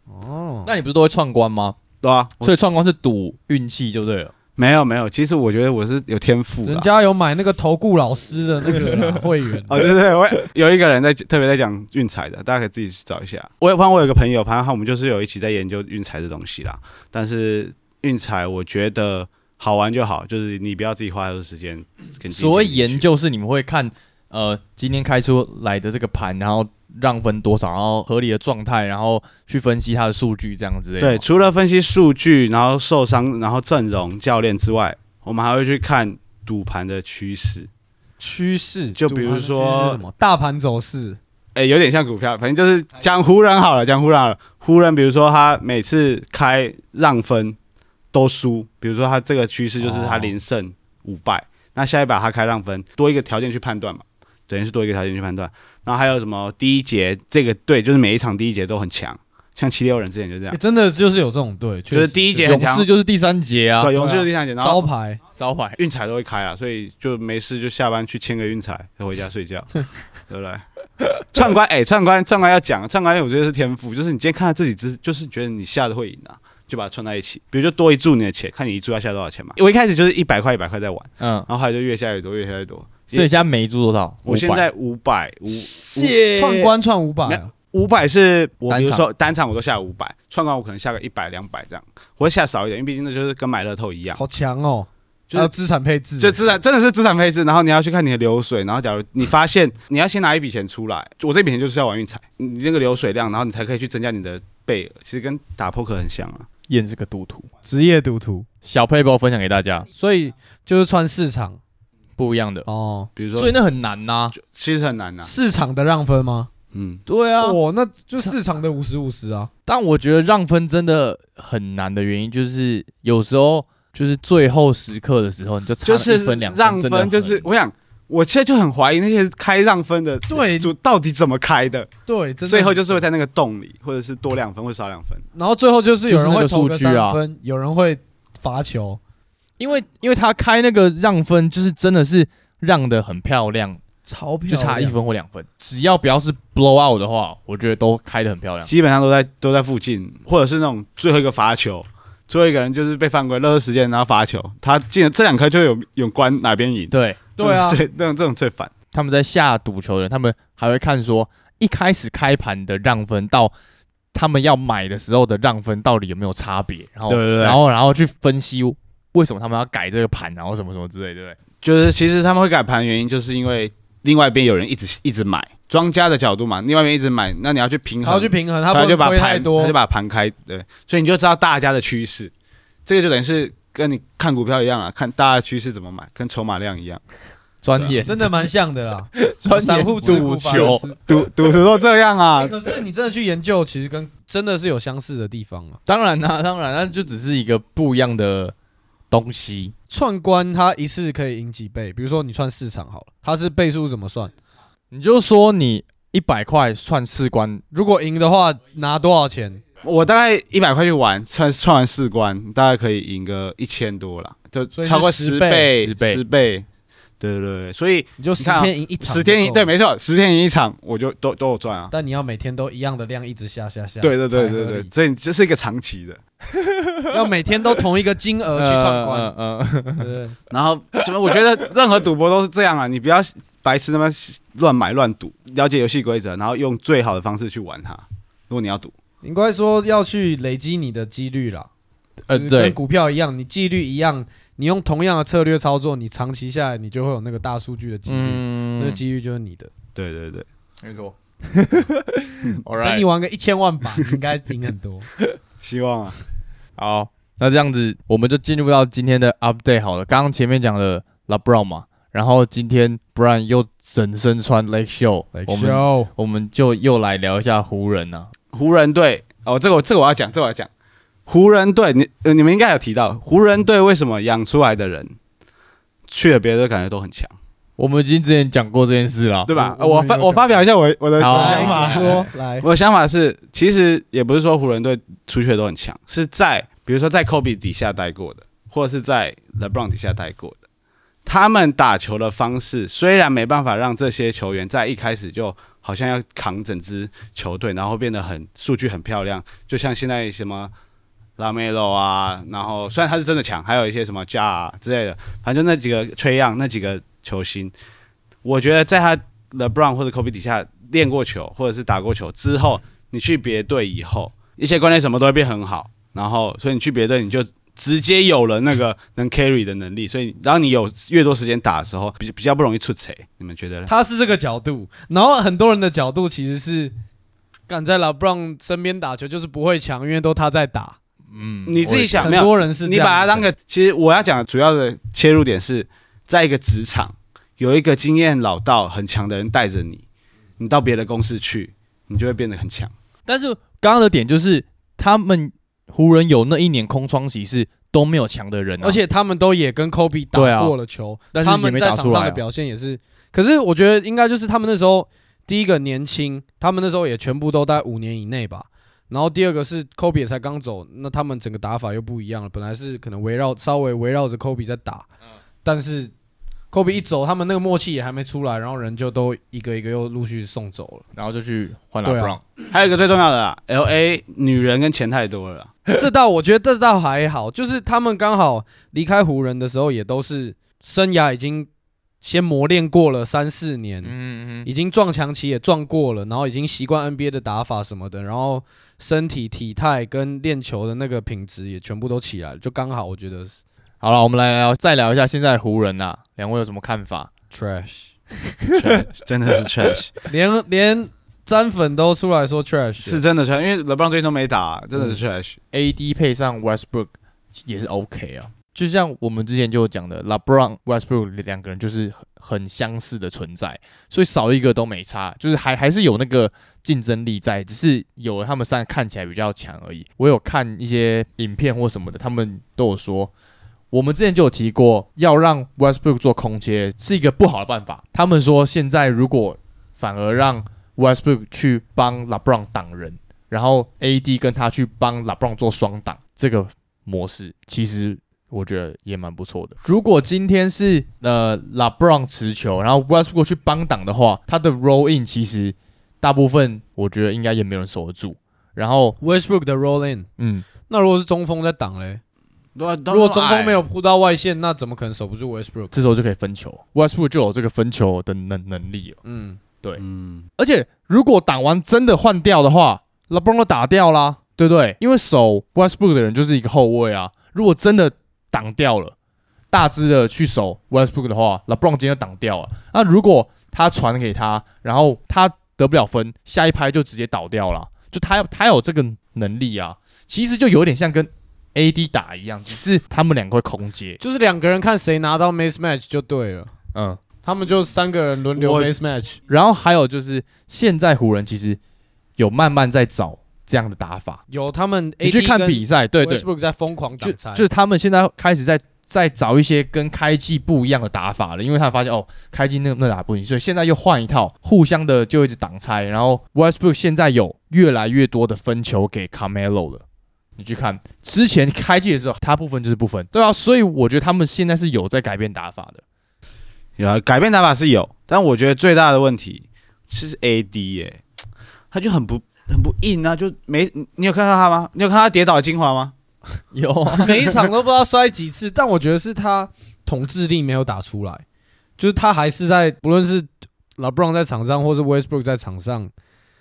哦那你不是都会创关吗？对啊，所以创关是赌运气就对了。没有没有，其实我觉得我是有天赋人的。家有买那个投顾老师的那个 啦会员，哦，对对对，我 有一个人在特别在讲运彩的，大家可以自己去找一下。我有，反正我有个朋友，反正他我们就是有一起在研究运彩的东西啦。但是运彩我觉得好玩就好，就是你不要自己花太多时间跟。所谓研，究是你们会看呃今天开出来的这个盘，然后让分多少，然后合理的状态，然后去分析它的数据这样之类的。对，，除了分析数据，然后受伤，然后阵容、教练之外，我们还会去看赌盘的趋势。趋势就比如说赌盘的趋势是什么大盘走势，哎、有点像股票，反正就是讲湖人好了，讲湖人好了。湖人比如说他每次开让分都输，比如说他这个趋势就是他零胜五败，那下一把他开让分，多一个条件去判断嘛，等于是多一个条件去判断。然后还有什么第一节这个队就是每一场第一节都很强，像七六人之前就这样诶，欸真的就是有这种对，就是第一节节很勇强士，就是第三节啊，对，勇士就是第三节，然招后牌，招牌。运彩都会开啊，所以就没事就下班去签个运彩，再回家睡觉， 对不对？唱官，哎、唱官，唱官要讲，唱官我觉得是天赋，就是你今天看到自己只就是觉得你下的会赢啊，就把它串在一起，比如就多一注你的钱，看你一注要下多少钱嘛。我一开始就是一百块一百块在玩，嗯，然后后来就越下越多，越下越多。所以现在每一注多少？我现500在五百五串关串五百啊，五百是我比如单场说单场我都下五百，串官我可能下个一百两百这样，我会下少一点，因为毕竟那就是跟买乐透一样。好强哦，就是还有资产配置，就资产真的是资产配置，然后你要去看你的流水，然后假如你发现你要先拿一笔钱出来，我这笔钱就是要玩运彩，你那个流水量，然后你才可以去增加你的倍额，其实跟打扑克很像啊。验是个赌徒。职业赌徒，小 paper 分享给大家，所以就是穿市场不一样的，哦，比如所以说，那很难呐。其实很难啊呐、市场的让分吗？嗯，对啊，哦，那就市场的五十五十啊，但我觉得让分真的很难的原因，就是有时候就是最后时刻的时候，你就差就了是一分两让真的分，很就是我想，我现在就很怀疑那些开让分的对主到底怎么开的，对，真的最后就是会在那个洞里，或者是多两分或少两分。然后最后就是有人就会投是那个数据啊三分，有人会罚球，因为因为他开那个让分，就是真的是让的很漂亮，钞票就差一，分或两分，只要不要是 blow out 的话，我觉得都开的很漂亮。基本上都在都在附近，或者是那种最后一个罚球，最后一个人就是被犯规，热时间然后罚球，他进了这两颗就有有关哪边赢。对，对啊， 最那种这种最烦。他们在下赌球的人，他们还会看说一开始开盘的让分到他们要买的时候的让分到底有没有差别，然后哦对对对然后然后去分析为什么他们要改这个盘，然后什么什么之类，对不对？就是其实他们会改盘的原因，就是因为另外一边有人一直一直买，庄家的角度嘛，另外一边一直买，那你要去平他衡要去，平衡，他不他就能把亏太盘多他就。把盘开，对，所以你就知道大家的趋势，这个就等于是跟你看股票一样啊，看大家趋势怎么买，跟筹码量一样。专业真的蛮像的 啦，专散业户持股赌法球，赌赌徒都这样啊欸，可是你真的去研究，其实跟真的是有相似的地方啊。当然啦、当然，那就只是一个不一样的东西。串关它一次可以赢几倍？比如说你串市场好了，它是倍数怎么算？你就说你一百块串四关，如果赢的话拿多少钱？我大概一百块去玩，串串完四关，大概可以赢个一千多啦，就所以是超过10倍， 10倍十倍，对对对，所以你就十你看啊天赢一场，十天赢，对，。没错，十天赢一场，我就都都有赚啊。但你要每天都一样的量一直下下下，对对对啊才对合对理，所以这是一个长期的。要每天都同一个金呃额去串呃嗯关，嗯嗯对不对？然后怎么？我觉得任何赌博都是这样啊，你不要白痴他妈乱买乱赌，了解游戏规则，然后用最好的方式去玩它。如果你要赌，应该说要去累积你的几率啦，呃就是对跟股票一样，你纪律一样，你用同样的策略操作，你长期下来你就会有那个大数据的几率，那个嗯，几率就是你的。对对对，没 错。等你 Alright，玩个一千万把，你应该赢很 多。希望啊，好，那这样子我们就进入到今天的 update 好了。刚刚前面讲了 LeBron 嘛，然后今天 Brian 又整身穿 Lake Show，我们秀，我们就又来聊一下湖人啊。湖人队哦，这个我这个我要讲，这个我要讲。湖人队，你呃你们应该有提到，湖人队为什么养出来的人去了别的队感觉都很强，我们已经之前讲过这件事了，对吧？我呃我我们发有我讲发表一下我我的好想来法请。说来，我的想法是，其实也不是说湖人队出去都很强，是在比如说在 Kobe 底下待过的，或者是在 LeBron 底下待过的，他们打球的方式虽然没办法让这些球员在一开始就好像要扛整支球队，然后变得很数据很漂亮，就像现在什么。拉梅洛啊，然后虽然他是真的强，还有一些什么加啊之类的，反正就那几个吹样那几个球星，我觉得在他 LeBron 或者 Kobe 底下练过球或者是打过球之后，你去别队以后，一些观念什么都会变很好，然后所以你去别队你就直接有了那个能 carry 的能力，所以当你有越多时间打的时候，比比较不容易出贼，你们觉得呢？他是这个角度，然后很多人的角度其实是敢在 LeBron 身边打球，就是不会强，因为都他在打。嗯，你自己想很没有多人是这你样把它当想个，其实我要讲的主要的切入点是在一个职场，有一个经验老道很强的人带着你，你到别的公司去，你就会变得很强。但是刚刚的点就是，他们湖人有那一年空窗期是都没有强的人、啊，而且他们都也跟 Kobe 对啊打过了球，但是他也们没在打场出来上的啊表现也是。可是我觉得应该就是他们那时候，第一个年轻，他们那时候也全部都在五年以内吧。然后第二个是 Kobe 也才刚走，那他们整个打法又不一样了，本来是可能围绕稍微围绕嗯着 Kobe 在打，但是 Kobe 一走，他们那个默契也还没出来，然后人就都一个一个又陆续送走了。然后就去换对 LeBron，、啊还有一个最重要的啦，L A 女人跟钱太多了啊啦，这倒我觉得这倒还好，就是他们刚好离开湖人的时候，也都是生涯已经先磨练过了三四年，嗯已经撞墙期也撞过了，然后已经习惯 NBA 的打法什么的，然后身体体态跟练球的那个品质也全部都起来了，就刚好我觉得是好了，我们来聊再聊一下现在的湖人啊，两位有什么看法？ trash， trash，真的是 trash。连连詹粉都出来说 trash， 是嗯真的 trash，因为 LeBron 最近都没打、啊真的是 trash。 AD 配上 Westbrook 也是 OK 啊，就像我们之前就有讲的，LeBron、Westbrook 两个人就是很很相似的存在，所以少一个都没差，就是还还是有那个竞争力在，只是有了他们三个看起来比较强而已。我有看一些影片或什么的，他们都有说。我们之前就有提过，要让 Westbrook 做空切是一个不好的办法。他们说，现在如果反而让 Westbrook 去帮 LeBron 挡人，然后 AD 跟他去帮 LeBron 做双挡，这个模式其实我觉得也蛮不错的。如果今天是呃 LeBron 持球，然后 Westbrook 去帮挡的话，他的 roll in 其实大部分我觉得应该也没有人守得住。然后 Westbrook 的 roll in，嗯，那如果是中锋在挡嘞，如果如果中锋没有扑到外线，那怎么可能守不住 Westbrook？这时候就可以分球，Westbrook 就有这个分球的能能力了。嗯，嗯，而且如果挡完真的换掉的话，LeBron 都打掉啦，对不对？因为守 Westbrook 的人就是一个后卫啊。如果真的挡掉了，大只的去守 Westbrook 的话，LeBron 今天就挡掉了。那如果他传给他，然后他得不了分，下一拍就直接倒掉了。就他他有这个能力啊，其实就有点像跟 AD 打一样，只是他们两个会空接。就是两个人看谁拿到 mismatch 就对了，嗯，他们就三个人轮流我 mismatch。然后还有就是现在湖人其实有慢慢在找这样的打法。有他们 AD 你去看跟比赛，对对， Westbrook 在疯狂就挡拆，就是他们现在开始在在找一些跟开季不一样的打法了，因为他发现哦，开季那那打不赢，所以现在又换一套，互相的就一直挡拆。然后 Westbrook 现在有越来越多的分球给 Carmelo 了。你去看之前开季的时候，他不分就是不分，对啊，所以我觉得他们现在是有在改变打法的。有啊，改变打法是有，但我觉得最大的问题是 AD 耶、他就很不很不硬啊，就没你你有看到他吗？你有看到他跌倒的精华吗？有啊，每一场都不知道摔几次，但我觉得是他统治力没有打出来，就是他还是在不论是 LeBron 在场上，或是 Westbrook 在场上